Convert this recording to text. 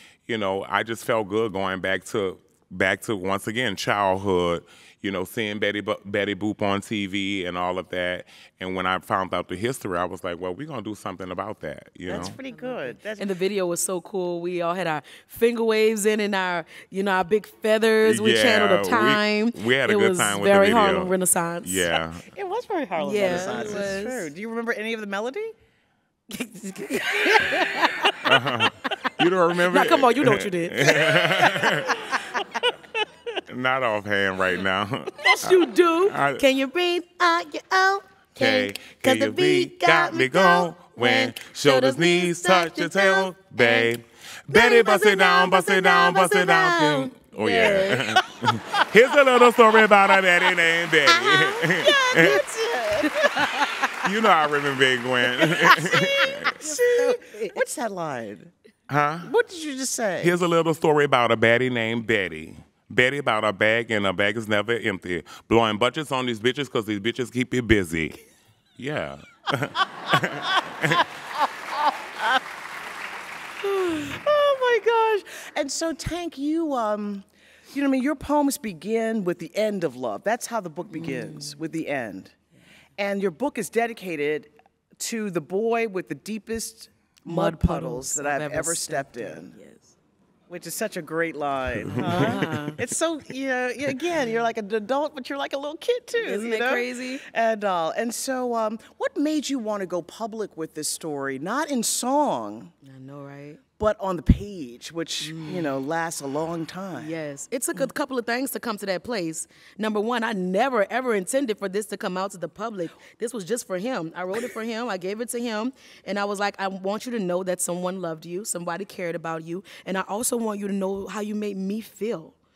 you know, I just felt good going back to back to once again childhood. You know, seeing Betty Bu- Betty Boop on TV and all of that. And when I found out the history, I was like, well, we're gonna do something about that. You That's know. pretty good. That's And the video was so cool. We all had our finger waves in and our, you know, our big feathers. We Yeah, channeled we- the time. we had a it good was time with the very video. Harlem Renaissance. Yeah. it was very Harlem Yeah, Renaissance. it It's was. true. Do you remember any of the melody? Uh-huh. you don't remember? Now, come on, you know what you did. Not offhand right now. yes, you do. I- Can you breathe on your own? Okay, cause the beat got me going. When shoulders, knees touch your tail, babe. Betty, bust it down, bust it down, bust it down. Oh yeah. Here's a little story about a Betty named Betty. That's it. Uh-huh. you know I remember Big Gwen. See? What's that line? huh? What did you just say? Here's a little story about a baddie named Betty. Betty about a bag and a bag is never empty. Blowing budgets on these bitches because these bitches keep you busy. Yeah. oh my gosh! And so, Tank, you um, You know, I mean, your poems begin with the end of love. That's how the book begins, with the end. And your book is dedicated to the boy with the deepest mud, puddles, that I've, ever stepped, in. Yes. Which is such a great line. huh? it's so you know, again, you're like an adult, but you're like a little kid too. Isn't it know? crazy? And uh, and so, um, what made you want to go public with this story? Not in song, I know, right? But on the page, which you know lasts a long time. Yes. It took a couple of things to come to that place. Number one, I never ever intended for this to come out to the public. This was just for him. I wrote it for him. I gave it to him. And I was like, I want you to know that someone loved you, somebody cared about you. And I also want you to know how you made me feel.